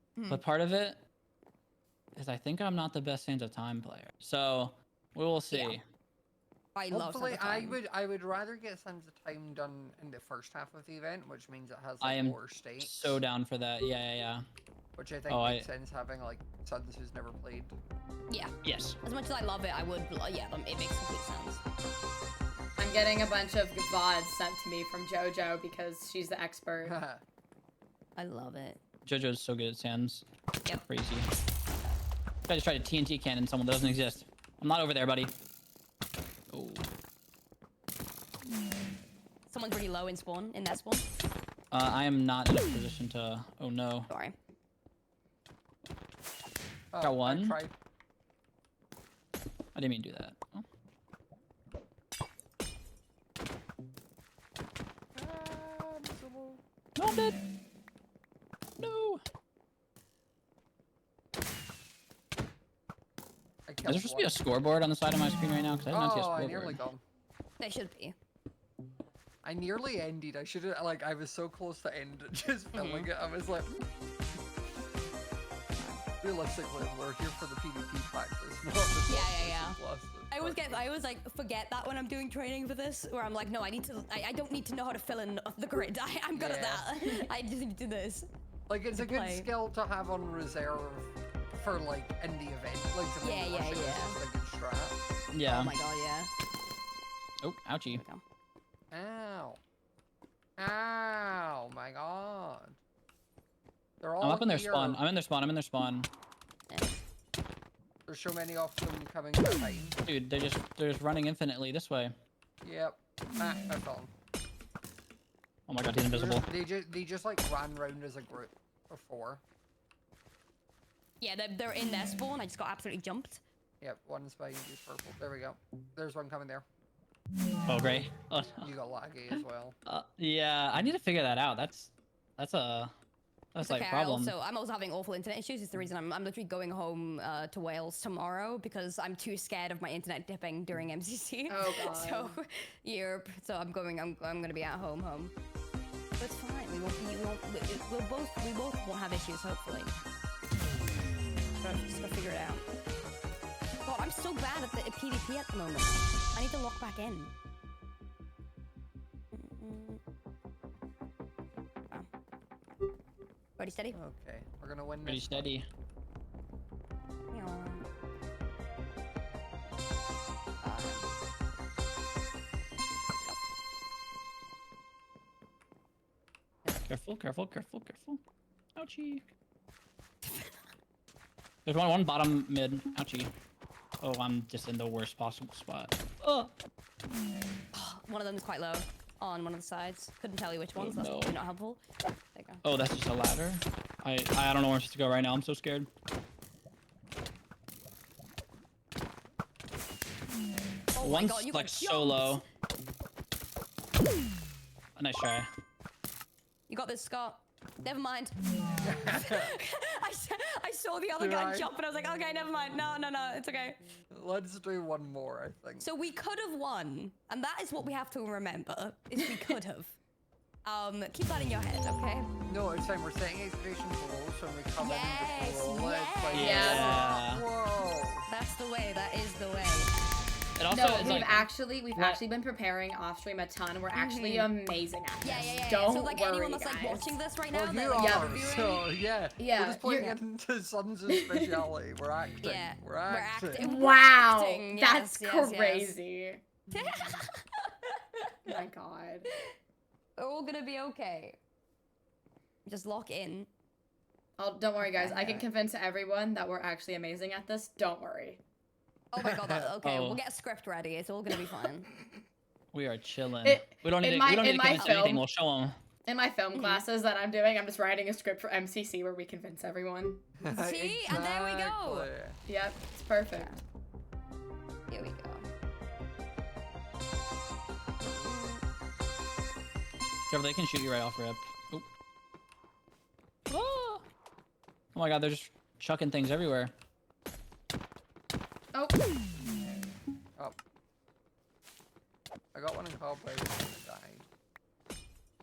Hmm. Mhm. But part of it is I think I'm not the best Sands of Time player. So we will see. Yeah. I love Hopefully, Sands of I Time. would I would rather get Sands of Time done in the first half of the event, which means it has I like am more states. So down for that. Yeah, yeah, yeah. which I think oh, makes sense having like Sons who's never played. Yeah, Yes. as much as I love it, I would. like, Yeah, um, it makes complete sense. I'm getting a bunch of VODs sent to me from JoJo because she's the Oh, expert. I love it. JoJo's so good at Sands. Yep. Crazy. I just tried to TNT cannon someone that doesn't exist. I'm not over there, buddy. Oh. Someone's really low in spawn, in their spawn. Uh, I am not in a position to. Oh no. Sorry. Oh, I Got one. tried- I didn't mean to do that. Oh. Ah, miserable. No, I'm dead. No. I Is there supposed to be a scoreboard on the side of my screen right now? Because I did not see a Oh, I scoreboard. nearly gone. They should be. I nearly ended. I should have like I was so close to end Mm-hmm. just filming it. I was like Realistically, we're here for the PvP practice, not the Yeah, boss yeah, yeah. versus boss, but I always fuck get, I always like forget that when I'm doing training for this, where I'm like, no, I need to, I, I don't need to know how to fill in the grid. I, I'm good at Yeah. that. I just need to do this. Like it's to a good play. skill to have on reserve for like in the event. Like to Yeah, make yeah, yeah, yeah. yeah. a good strat. Yeah. Oh my god, yeah. Oh, ouchie. Here we go. Ow. Ow my god. They're all I'm up in their here. spawn. I'm in their spawn. I'm in their spawn. There's so many of them coming behind. Dude, they're just they're just running infinitely this way. Yep. Ah, I fell. Oh my god, he's They're invisible. just- They just they just like ran round as a group before. Yeah, they're, they're in their spawn. I just got absolutely jumped. Yep, one's by you purple. There we go. There's one coming there. Oh great. Oh, no. You got laggy as well. Uh, yeah, I need to figure that out. That's that's a that's It's like okay, I problem. also, I'm also having awful internet issues. It's the reason I'm, I'm literally going home uh, to Wales tomorrow because I'm too scared of my internet dipping during MCC. Oh, So, Europe. So I'm going. I'm, I'm going to be at home. Home. But it's fine. We won't be. We won't, we, we- we'll both. We both won't have issues. Hopefully. But I've just got to figure it out. God, I'm so bad at the at PvP at the moment. I need to lock back in. Mm, mm. Wow. Ready, steady. Okay, we're gonna win. Pretty this one. steady. Yeah. Careful, careful, careful, careful. Ouchie. There's one one bottom mid. Ouchie. Oh, I'm just in the worst possible spot. Oh, One of them's quite low on one of the sides. Couldn't tell you which ones. That's Oh, no. probably not helpful. There you go. oh, that's just a ladder. I I don't know where I'm supposed to go right now. I'm so scared. Oh my One's God, you got like so jumped. low. A nice try. You got this, Scott. Never mind. I, s- I saw the other You're guy right. jump and I was like, okay, never mind. No, no, no, it's okay. Let's do one more. I think. So we could have won, and that is what we have to remember: is we could have. Um, keep that in your head, okay? No, it's fine. We're setting expectations low, so when we come in and Yes, just roll it. It's like, yes. Yeah. Whoa. That's the way. That is the way. It also No, is we've like actually we've Yeah. actually been preparing off stream a ton. We're actually amazing at this. Yeah, yeah, yeah. Don't so like worry, anyone that's like guys. watching this right now, Well, they're you like, yeah, are. reviewing. So yeah. Yeah, We're just playing you're- into Sons' speciality. We're acting. Yeah, We're acting. acting. Wow, acting, that's yes, yes, yes. crazy. Oh my god. We're all gonna be okay. Just lock in. Oh, don't worry, guys. I can Okay. convince everyone that we're actually amazing at this. Don't worry. Oh my god. that- okay, Oh. we'll get a script ready. It's all gonna be fine. we are chilling. It- we don't need in to, my- we don't in need to my convince anything. film- We'll show them. In my film Mm-hmm. classes that I'm doing, I'm just writing a script for MCC where we convince everyone. See? And there we go. Exactly. Yep, it's perfect. Here we go. Careful, they can shoot you right off rip. Oop. Oh Ah. Oh my god, they're just chucking things everywhere. Oh, Oh. I got one in cobweb and I died.